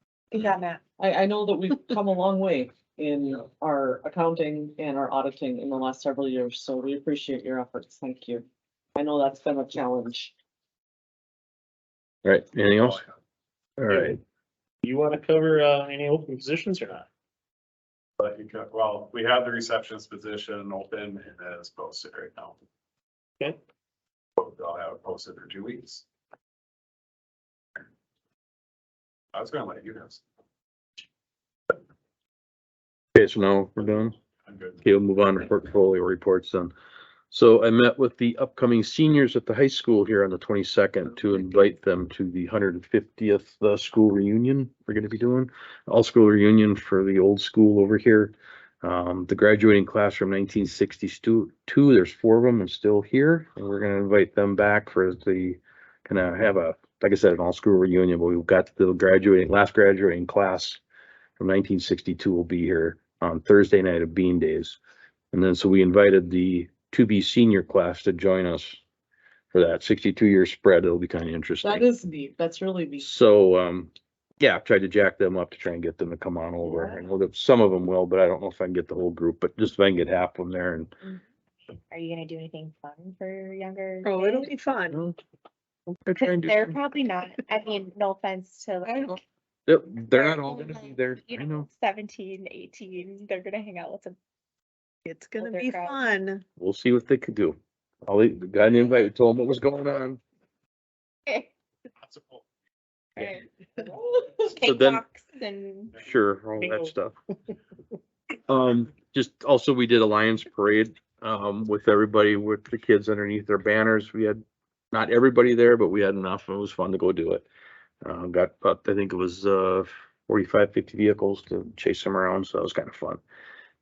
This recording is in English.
Good job, Matt. I, I know that we've come a long way in our accounting and our auditing in the last several years, so we appreciate your efforts. Thank you. I know that's been a challenge. All right, anything else? All right, You want to cover uh, any open positions or not? But you could, well, we have the receptionist position open and that is posted right now. Okay. But I'll have it posted for two weeks. I was gonna let you guys, okay, so now we're done. I'm good. Okay, we'll move on to portfolio reports then. So I met with the upcoming seniors at the high school here on the twenty-second to invite them to the hundred and fiftieth, uh, school reunion we're gonna be doing. All-school reunion for the old school over here. Um, the graduating class from nineteen sixty-two, there's four of them and still here, and we're gonna invite them back for the, kind of have a, like I said, an all-school reunion, but we've got the graduating, last graduating class from nineteen sixty-two will be here on Thursday night of Bean Days. And then, so we invited the to be senior class to join us for that sixty-two year spread. It'll be kind of That interesting. is neat. That's really neat. So, um, yeah, I've tried to jack them up to try and get them to come on over. And we'll get, some of them will, but I don't know if I can get the whole group, but just if I can get half of them there and Are you gonna do anything fun for younger? Oh, it'll be fun. Well, They're trying to. They're probably not. I mean, no offense to like. They're, they're not all gonna be there. you I know. 17, 18, they're gonna hang out with them. It's gonna Older be crowd. fun. We'll see what they could do. All they, got an invite, we told them what was going on. Cake then- walks and. Sure, all Bingo. that stuff. Um, just also, we did a Lions Parade, um, with everybody, with the kids underneath their banners. We had not everybody there, but we had enough. and It was fun to go do it. Uh, got, about I think it was, uh, 45, 50 vehicles to chase them around, so that was kind of fun.